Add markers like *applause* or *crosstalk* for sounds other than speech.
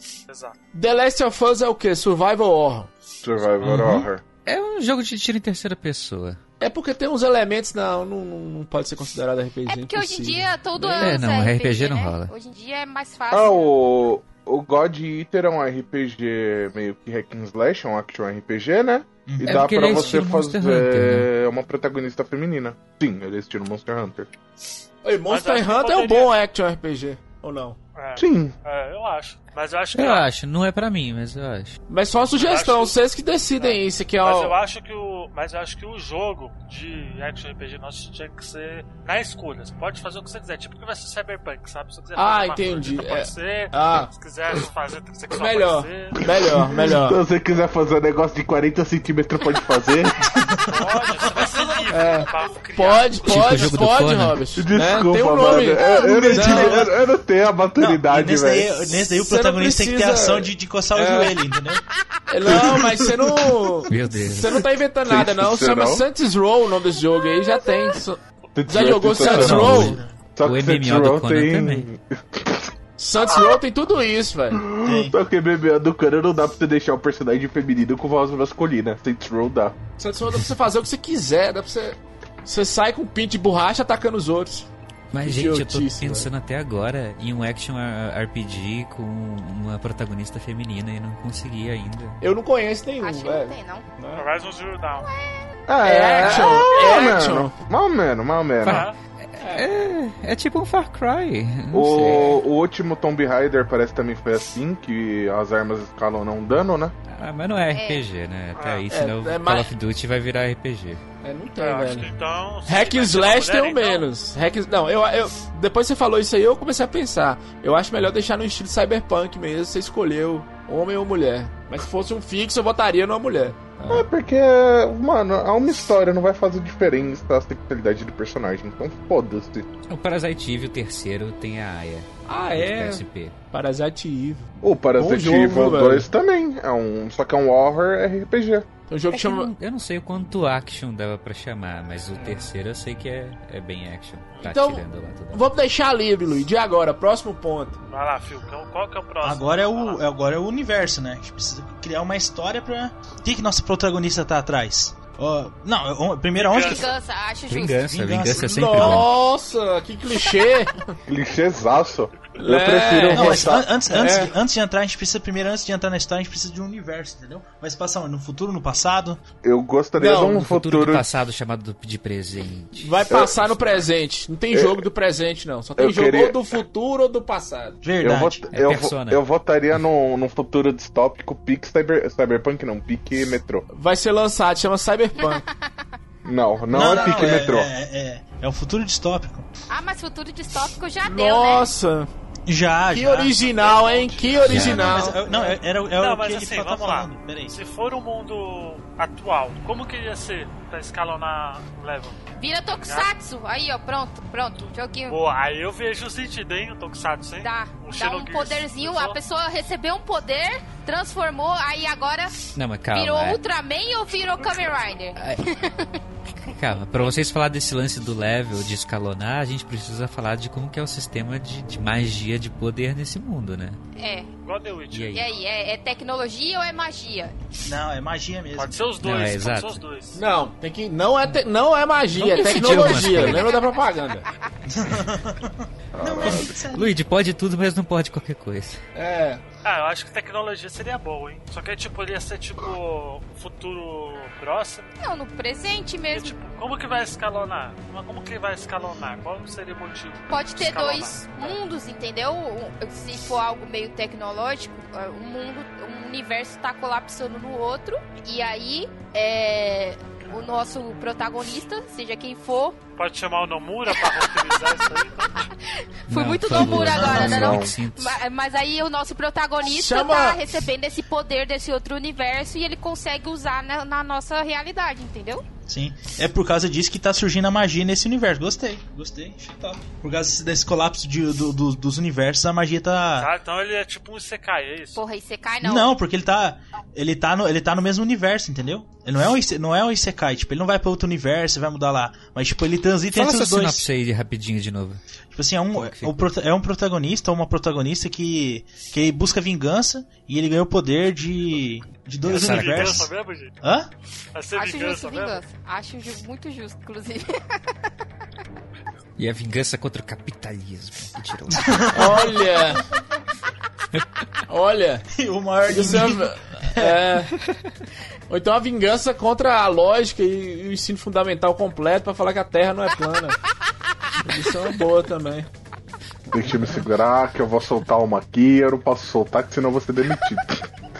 Exato. The Last of Us é o quê? Survival horror. Survivor Horror. É um jogo de tiro em terceira pessoa. É porque tem uns elementos. Não, não, não- não pode ser considerado RPG. É porque hoje em impossível. dia todo É, ano não, é RPG não né? rola. Hoje em dia é mais fácil. Ah, o... O God Eater é um RPG meio que hack and slash, é um action RPG, né? E É dá porque ele pra é você estilo fazer é Monster Hunter, né? uma protagonista feminina. Sim, ele é estilo Monster Hunter. Oi, Mas Monster acho que Hunter é um poderia- bom action RPG, ou não? É. Sim. É, eu acho. Mas eu acho que. Eu acho, não é pra mim, mas eu acho. Mas só uma sugestão, vocês que decidem isso, que é Mas o... eu acho que o. Mas eu acho que o jogo de action RPG nosso tinha que ser na escolha. Você pode fazer o que você quiser. Tipo que vai ser Cyberpunk, sabe? Se você quiser Ah, fazer uma entendi. fluida, pode É. ser. Ah. Se quiser fazer transexual, Melhor, pode ser. melhor, Ah. melhor. Se você quiser fazer um negócio de 40 centímetros, pode *laughs* fazer. É. Pode, pode, pode, Robson. né? Desculpa, Tem um mano. nome. Eu, eu não Não. tinha- eu- eu não tenho a E maturidade, nesse, daí, velho. nesse daí o Você não protagonista tem que ter precisa- ação de, de coçar o É. joelho, *laughs* entendeu? Não, mas você não. Meu Deus. Você não tá inventando nada, não. Chama Sensacional. Santis Row o nome desse jogo aí, já tem. So- Já Santos jogou é Santis sensacional. Row? Só O que Saints MMO do Row Conan tem- também. Santos Row tem tudo isso, velho. Só que MMO do Conan não dá pra você deixar o personagem feminino com voz masculina. Saints Row dá. Santos Row dá pra você fazer o que você quiser, dá pra você. Você sai com um pinto de borracha atacando os outros. Mas, Que gente, eu tô idiotice, pensando até agora em um action R- RPG com uma protagonista feminina e não consegui ainda. Eu não conheço nenhum, Acho que não velho. tem, não. Horizon Zero Dawn. Ah, É action, é action. Mal menos, mal menos. Far- É, é tipo um Far Cry. Não sei. O, o último Tomb Raider parece que também foi assim, que as armas escalonam dano, né? Ah, mas não é RPG, né? Até aí, senão é Call mais- of Duty vai virar RPG. É, não tem, Eu acho que velho. então. se vai Hack ter and uma Slash tem mulher, o então, menos. Hack and- Não, eu, eu. Depois que você falou isso aí, eu comecei a pensar. Eu acho melhor deixar no estilo cyberpunk mesmo, você escolheu homem ou mulher. Mas se fosse um fixo, eu votaria numa mulher. É porque, mano, há uma história, não vai fazer diferença a sexualidade do personagem, então foda-se. O Parasite Eve, o terceiro, tem a Aya. Ah, do é? PSP. Parasite Eve. O Parasite jogo, Evil velho. 2 também, é um, só que é um horror RPG. Tem um jogo É que que eu, chama. não, eu não sei o quanto action dava pra chamar, mas o terceiro eu sei que é, é bem action. Tá Então, tirando lá toda Vamos deixar livre, Luiz. De agora, próximo ponto. Não. Vai lá, Phil. Então, qual que é o próximo? Agora é Vai o, lá. é- agora é o universo, né? A gente precisa criar uma história pra. O que, que nosso protagonista tá atrás? Ó, não, eu- on- primeiro onde que. Vingança, acho justo. Vingança, vingança, Vingança. é sempre bom. Nossa, que *laughs* clichê! Clichêzaço. Eu É. prefiro Não, mas an- votar. antes, antes, É. antes de entrar, a gente precisa. Primeiro, antes de entrar na história, a gente precisa de um universo, entendeu? Vai se passar onde? no futuro, no passado. Eu gostaria Não, de um No futuro, futuro. do passado chamado do- de presente. Vai passar no presente. Não tem jogo do presente, não. Só tem eu jogo queria- ou do futuro ou do passado. eu, Verdade. vot, É eu, Persona. vo- eu votaria num, num futuro distópico, pique cyber, Cyberpunk, não, pique metrô. Vai ser lançado, chama *laughs* Cyberpunk. Não, não, é pique é, metrô. É, é, é um futuro distópico. Ah, mas futuro distópico já deu, né? Nossa, Já, que já. original, hein? Que original. Mas, eu- não, era, era Não, É o que mas ele assim, tava vamos lá. falando. Peraí. Se for o mundo atual, como que ia ser pra escalonar o level? Vira Tokusatsu. Aí, ó, pronto, pronto. Joguinho. Pô, aí eu vejo o sentido, hein, o Tokusatsu, hein? Dá, O dá um Xenogears. poderzinho, Pensou? a pessoa recebeu um poder, transformou, aí agora Não, mas calma. virou é- Ultraman ou virou Kamen Rider? Calma, pra vocês falar desse lance do level, de escalonar, a gente precisa falar de como que é o sistema de, de magia de poder nesse mundo, né? É, Igual The Witch. E aí? e aí, é, é tecnologia ou é magia? Não, é magia mesmo. Pode ser os dois, Não, é pode ser exato. os dois. Não, tem que. Não é, te- não é magia, é Não decidiu, tecnologia. mas- Lembra da propaganda? Luigi, pode tudo, mas não pode qualquer coisa. É. Ah, eu acho que tecnologia seria boa, hein? Só que tipo, ia ser tipo um futuro próximo. Não, no presente E, mesmo. tipo, como que vai escalonar? Mas Como que vai escalonar? Qual seria o motivo? Pode ter Escalonar. dois mundos, entendeu? Um- Se for algo meio tecnológico, é, um mundo, um universo tá colapsando no outro, e aí é, o nosso protagonista, seja quem for, Pode chamar o Nomura pra roteirizar isso aí? tá? Foi Não, muito por favor, loucura agora, né, não? me sinto. Ma- Mas aí o nosso protagonista Chama- tá recebendo esse poder desse outro universo e ele consegue usar na, na nossa realidade, entendeu? Sim. É por causa disso que tá surgindo a magia nesse universo. Gostei, gostei. Achei top. Por causa desse, desse colapso de- do- do- dos universos, a magia tá. Ah, então ele é tipo um Isekai, é isso? Porra, você cai Não. não. porque ele tá. Ele tá, no, ele tá no mesmo universo, entendeu? Ele não é um, Ise- não é um Isekai, tipo, ele não vai pra outro universo e vai mudar lá. Mas, tipo, ele transita Fala entre essa os dois. sinopse aí de rapidinho de novo. Tipo assim, é um, Como que é um prota- é um protagonista ou uma protagonista que, que busca vingança e ele ganhou o poder de, de dois Essa- universos. Vingança mesmo, gente? Hã? Vai ser Acho justo vingança mesmo? vingança. Acho ju- muito justo, inclusive. *laughs* E a vingança contra o capitalismo. Mentira. Olha! Olha! o maior Isso é. é. Ou então a vingança contra a lógica e, e o ensino fundamental completo pra falar que a Terra não é plana. Isso é uma boa também. Deixa eu me segurar que eu vou soltar uma aqui, eu não posso soltar, que senão eu vou ser demitido.